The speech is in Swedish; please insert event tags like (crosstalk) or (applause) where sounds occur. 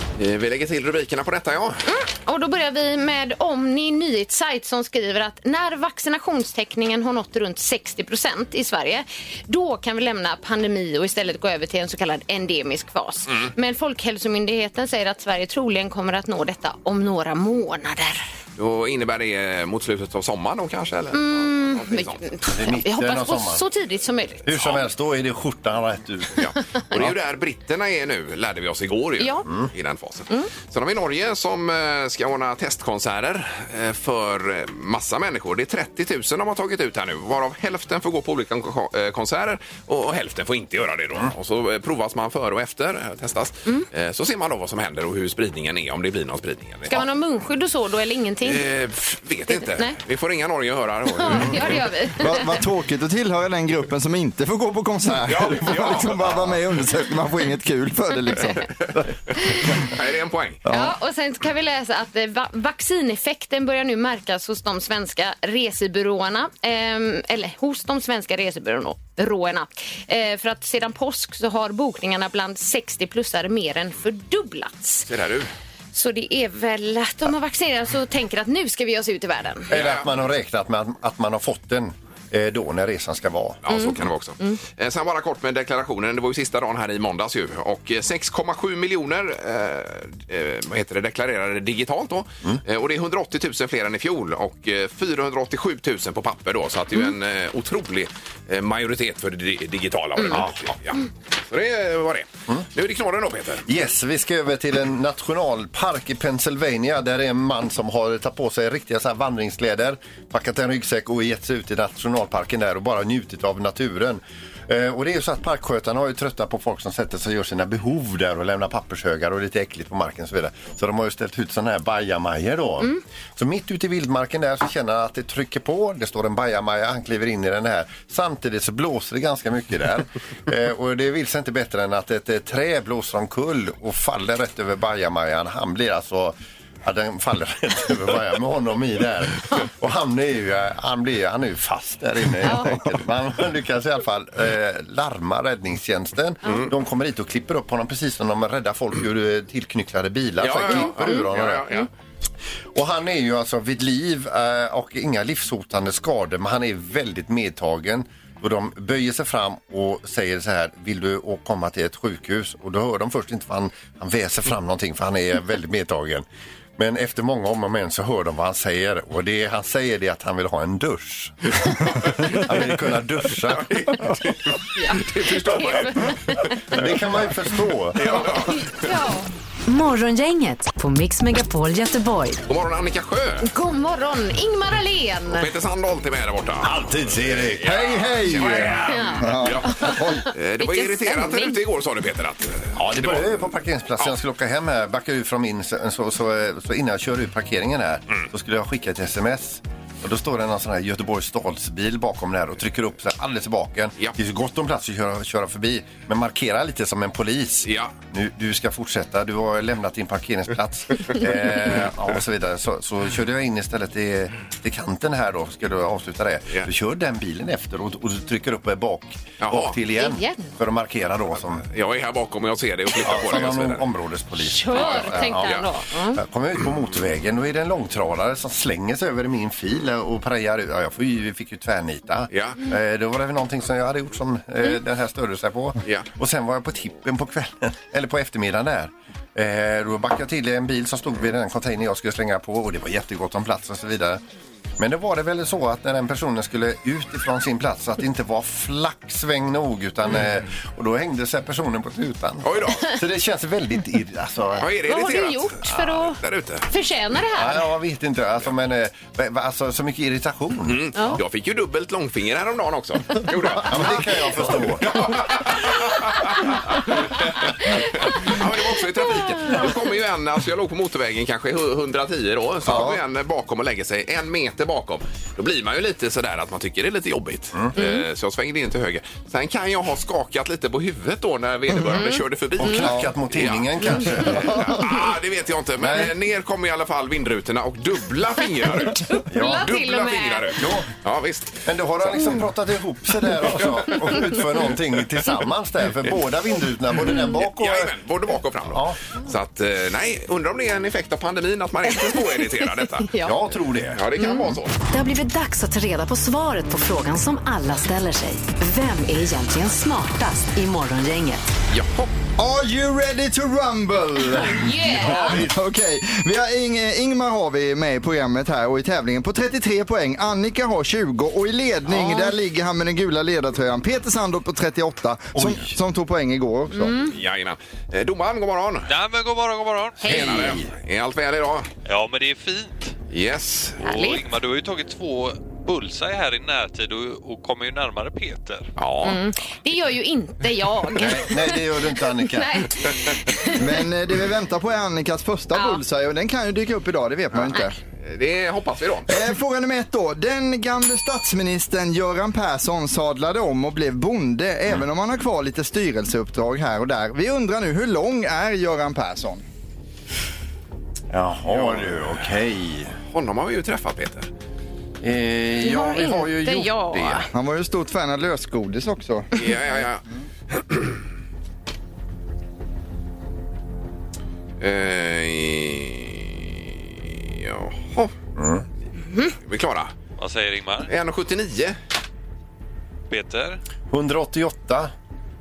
Eh, Vi lägger till rubrikerna på detta, ja. Och då börjar vi med Omni nyhetssajt som skriver att när vaccinationstäckningen har nått runt 60 i Sverige, då kan vi lämna pandemi och istället gå över till en så kallad endemisk fas. Mm. Men Folkhälsomyndigheten säger att Sverige troligen kommer att nå detta om några månader. Då innebär det mot slutet av sommaren då kanske? Eller? Någonting sånt. är mitten Vi av hoppas på sommaren. så tidigt som möjligt. Hur som helst, då är det skjortan rätt ut. Ja. Och det är ju där britterna är nu, lärde vi oss igår ju, mm, Ja. Mm. i den fasen. Sen har vi Norge som eh, ska ordna testkonserter eh, för eh, massa människor. Det är 30 000 de har tagit ut här nu, varav hälften får gå på olika kon- eh, konserter och och hälften får inte göra det Mm. då. Och så eh, provas man före och efter, eh, testas. Eh, Så ser man då vad som händer och hur spridningen är, om det blir någon spridning. eller Ska man ha munskydd och så då eller ingenting? Eh, pff, vet inte. Nej. Vi får ringa Norge och höra. då. (laughs) Ja, det gör vi. Vad, vad tråkigt att tillhöra den gruppen som inte får gå på konsert. Ja, Man får ja. liksom bara vara med i undersökningen, man får inget kul för det (laughs) liksom. Nej, det är en poäng. Ja, och sen kan vi läsa att eh, va- vaccineffekten börjar nu märkas hos de svenska resebyråerna. ehm, eller hos de svenska resebyråerna. Eh, för att sedan påsk så har bokningarna bland 60-plussare mer än fördubblats. Se där du. Så det är väl att de har vaccinerats och tänker att nu ska vi ge oss ut i världen. Eller att man har räknat med att- att man har fått den eh, då när resan ska vara. Ja, så kan det vara också. Mm. Eh, Sen bara kort med deklarationen. Det var ju sista dagen här i måndags ju. Och eh, 6,7 miljoner eh, eh, vad heter det, deklarerade digitalt då. Mm. Eh, och det är 180 000 fler än i fjol och eh, 487 000 på papper då. Så att det är ju Mm. en eh, otrolig eh, majoritet för det di- digitala. Mm. Ja, ja. Så det var det. Mm. Nu är det knorren då Peter. Yes, vi ska över till en nationalpark i Pennsylvania där det är en man som har tagit på sig riktiga så här vandringskläder, packat en ryggsäck och gett sig ut i nationalparken där och bara njutit av naturen. Eh, och det är ju så att parkskötarna har ju tröttnat på folk som sätter sig och gör sina behov där och lämnar pappershögar och lite äckligt på marken och så vidare. Så de har ju ställt ut sådana här bajamajor då. Så mitt ute i vildmarken där så känner han att det trycker på. Det står en bajamaja, han kliver in i den här. Samtidigt så blåser det ganska mycket där. eh, och det vill sig inte bättre än att ett eh, trä blåser omkull och faller rätt över bajamajan. Han blir alltså Ja, den faller (laughs) rätt över vad jag är med honom i där. Och han, är ju, han, blir, han är ju fast där inne helt enkelt. Men han lyckas i alla fall eh, larma räddningstjänsten. Mm. De kommer hit och klipper upp honom precis som de räddar folk ur eh, tillknycklade bilar. så här, klipper ur honom. ja, ja. Och han är ju alltså vid liv eh, och inga livshotande skador men han är väldigt medtagen. Och de böjer sig fram och säger så här, vill du å- komma till ett sjukhus? Och då hör de först inte vad han, han väser fram någonting för han är väldigt medtagen. Men efter många om och men så hör de vad han säger och det han säger det är att han vill ha en dusch. han vill kunna duscha. Det förstår man ju. Det kan man ju förstå. Ja. Morgongänget på Mix Megapol Göteborg. God morgon Annika Sjö! God morgon, Ingmar Ahlén. Peter Sandholt är med där borta. Halvtids-Erik. Hej, hej! Ja. Eh, Det var Vilken irriterat där stämning. ute igår sa du Peter. Att, eh, Ja, det började ju var- på parkeringsplatsen. Jag skulle åka hem här, backa ut från min, så, så, så, så innan jag kör ur parkeringen här, Mm. så skulle jag skicka ett sms. Och då står det någon sån här Göteborgs stadsbil bakom där och trycker upp så här alldeles i baken. Ja. Det är så gott om plats att köra, köra förbi, men markera lite som en polis. Ja. Nu, du ska fortsätta, du har lämnat (laughs) din parkeringsplats. eh, ja, och så vidare. Så, så körde jag in istället i, till kanten här då, ska du avsluta det. Ja. Då kör den bilen efter och, och trycker upp eh, bak, Jaha. bak till igen, Igen. För att markera då som Jag är här bakom och jag ser det och flyttar på som det. och så någon vidare. områdespolis. Kör, tänkte ja. han då. Mm. Jag kommer ut på motorvägen och är det en långtradare som slänger sig över i min fil och prejar ut. Ja, jag får ju, fick ju tvärnita. Ja. Eh, Då var det väl någonting som jag hade gjort som eh, den här störde sig på. Ja. Och sen var jag på tippen på kvällen, (laughs) eller på eftermiddagen där. Eh, Då backade jag till en bil som stod vid den container jag skulle slänga på och det var jättegott om plats och så vidare. Men det var det väl så att när den personen skulle ut ifrån sin plats så att det inte var flacksväng nog utan eh, och då hängde sig personen på tutan. Mm. Oj då. Så det känns väldigt irr, alltså. Ja, är det Vad har irriterat? du gjort för att Där ute. förtjäna det Ja, här? jag vet inte. Alltså, men, eh, va- va- alltså, så mycket irritation. Ja. Jag fick ju dubbelt långfinger (laughs) häromdagen också. Gjorde jag. Ja, men det kan jag förstå. Ja, men det var också i Ah. trafiken. Då kommer ju en, alltså jag låg på motorvägen kanske 110 då, så kommer en bakom och lägger sig en meter bakom. Då blir man ju lite sådär att man tycker det är lite jobbigt. Mm. Eh, Så jag svängde in till höger. Sen kan jag ha skakat lite på huvudet då när vederbörande Mm. körde förbi. Mm. Och knackat mot tidningen kanske. Ah, det vet jag inte, men Nej. eh, ner kom i alla fall vindrutorna och dubbla fingrar (laughs) ut. Dubbla till och dubbla med. fingrar ut. Ja. ja, visst. Men då har de liksom pratat ihop sig där också och utför någonting tillsammans där. För båda vindrutorna, både den bak och... Jajamän, både bak och fram. Då. Ja. Så att, eh, nej, undrar om det är en effekt av pandemin att man är lite småirriterad detta. (laughs) Ja. Mm. Jag tror det. Ja, det kan vara så. Det har blivit dags att ta reda på svaret på frågan som alla ställer sig. Vem är egentligen smartast i Morgongänget? Jaha. Are you ready to rumble? Yeah. Okej, vi har Ing- Ingmar har vi med i programmet här och i tävlingen på 33 poäng. Annika har 20 och i ledning där ligger han med den gula ledartröjan. Peter Sandholt på 38 som, som tog poäng igår också. Jajamän. Eh, Domaren, god morgon. Ja, men god morgon, god morgon. Tjenare. Är allt väl idag? Ja, men det är fint. Yes. Och Ingmar, du har ju tagit två bullseye här i närtid och, och kommer ju närmare Peter. Ja. Det gör ju inte jag. Nej, det gör du inte Annika. Nej. Men eh, det vi väntar på är Annikas första Ja. bullseye och den kan ju dyka upp idag, det vet man ju inte. Det hoppas vi då. Eh, Fråga nummer ett då. Den gamle statsministern Göran Persson sadlade om och blev bonde även om han har kvar lite styrelseuppdrag här och där. Vi undrar nu, hur lång är Göran Persson? Jaha du, okej. Honom har vi ju träffat, Peter. Eh, ja, vi har ju inte gjort jag. det. Han var ju stort fan av lösgodis också. Ja, ja, ja. eh, jaha. Är vi klara? Vad säger Ingmar? 1,79. Peter? 188.